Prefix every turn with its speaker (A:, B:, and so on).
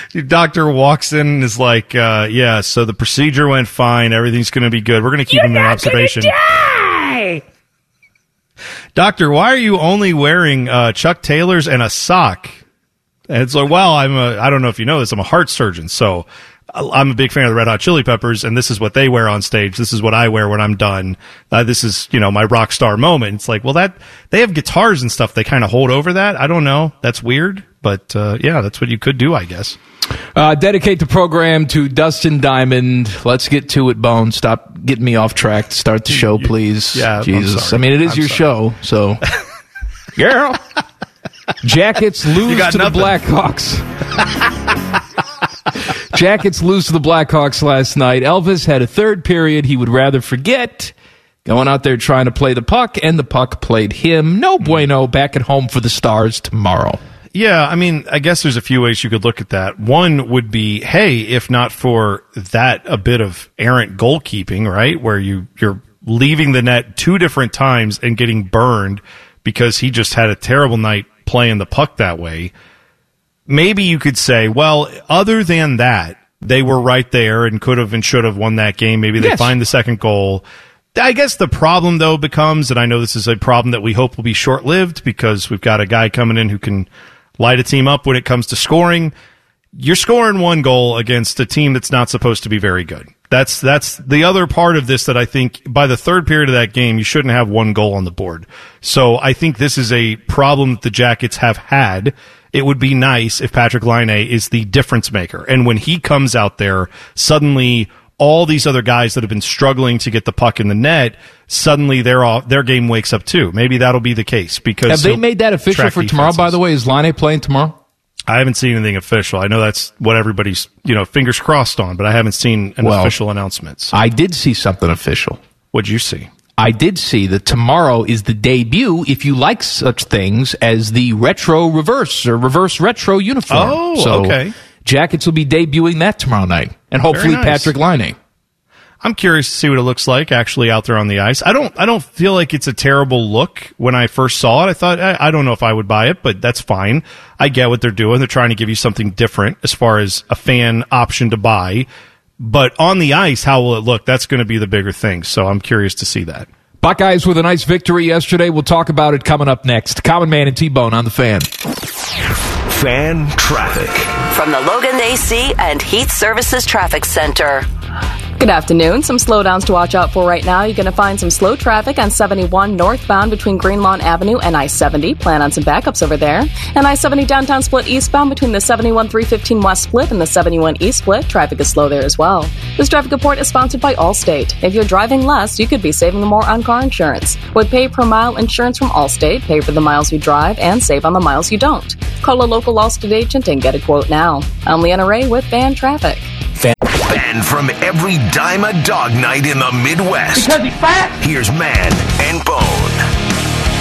A: Your doctor walks in and is like, uh, yeah, so the procedure went fine. Everything's going to be good. We're going to keep him in observation. Doctor, why are you only wearing uh, Chuck Taylors and a sock? And it's like, well, I'm a, I don't know if you know this, I'm a heart surgeon. So I- I'm a big fan of the Red Hot Chili Peppers, and this is what they wear on stage. This is what I wear when I'm done. Uh, this is, you know, my rock star moment. It's like, well, that, they have guitars and stuff. They kind of hold over that. I don't know. That's weird. But, uh, yeah, that's what you could do, I guess.
B: Uh, dedicate the program to Dustin Diamond. Let's get to it, Bone. Stop getting me off track. Start the show, please.
A: Yeah,
B: Jesus. I mean, it is
A: I'm
B: your
A: sorry.
B: show, so. Girl. Jackets lose to
A: nothing.
B: the Blackhawks. Jackets lose to the Blackhawks last night. Elvis had a third period he would rather forget. Going out there trying to play the puck, and the puck played him. No bueno. Back at home for the Stars tomorrow.
A: Yeah, I mean, I guess there's a few ways you could look at that. One would be, hey, if not for that, a bit of errant goalkeeping, right, where you you're leaving the net two different times and getting burned because he just had a terrible night playing the puck that way. Maybe you could say, well, other than that, they were right there and could have and should have won that game. Maybe they
B: Yes.
A: find the second goal. I guess the problem though becomes, and I know this is a problem that we hope will be short lived because we've got a guy coming in who can light a team up when it comes to scoring. You're scoring one goal against a team that's not supposed to be very good. That's that's the other part of this that I think by the third period of that game you shouldn't have one goal on the board. So I think this is a problem that the Jackets have had. It would be nice if Patrik Laine is the difference maker, and when he comes out there, suddenly all these other guys that have been struggling to get the puck in the net, suddenly their all, their game wakes up too. Maybe that'll be the case because
B: Have they made that official for tomorrow, by the way? Is Laine playing tomorrow?
A: I haven't seen anything official. I know that's what everybody's, you know, fingers crossed on, but I haven't seen an
B: Well-
A: official announcement. So
B: I did see something official.
A: what'd you see?
B: I did see that tomorrow is the debut, if you like such things, as the retro reverse or reverse retro uniform.
A: Oh,
B: so
A: okay.
B: Jackets will be debuting that tomorrow night. And hopefully
A: nice.
B: Patrik Laine.
A: I'm curious to see what it looks like actually out there on the ice. I don't, I don't feel like it's a terrible look. When I first saw it, I thought, I, I don't know if I would buy it, but that's fine. I get what they're doing. They're trying to give you something different as far as a fan option to buy. But on the ice, how will it look? That's going to be the bigger thing. So I'm curious to see that.
B: Buckeyes with a nice victory yesterday. We'll talk about it coming up next. Common Man and T-Bone on the fan.
C: Fan traffic.
D: From the Logan AC and Heat Services Traffic Center.
E: Good afternoon. Some slowdowns to watch out for right now. You're going to find some slow traffic on 71 northbound between Green Lawn Avenue and I 70. Plan on some backups over there. And I 70 downtown split eastbound between the 71 315 West split and the 71 East split. Traffic is slow there as well. This traffic report is sponsored by Allstate. If you're driving less, you could be saving more on car insurance. With pay per mile insurance from Allstate, pay for the miles you drive and save on the miles you don't. Call a local Allstate agent and get a quote now. I'm Leanna Ray with Fan Traffic.
C: And from every dime a dog night in the Midwest. Because he's fat. Here's Man and Bone.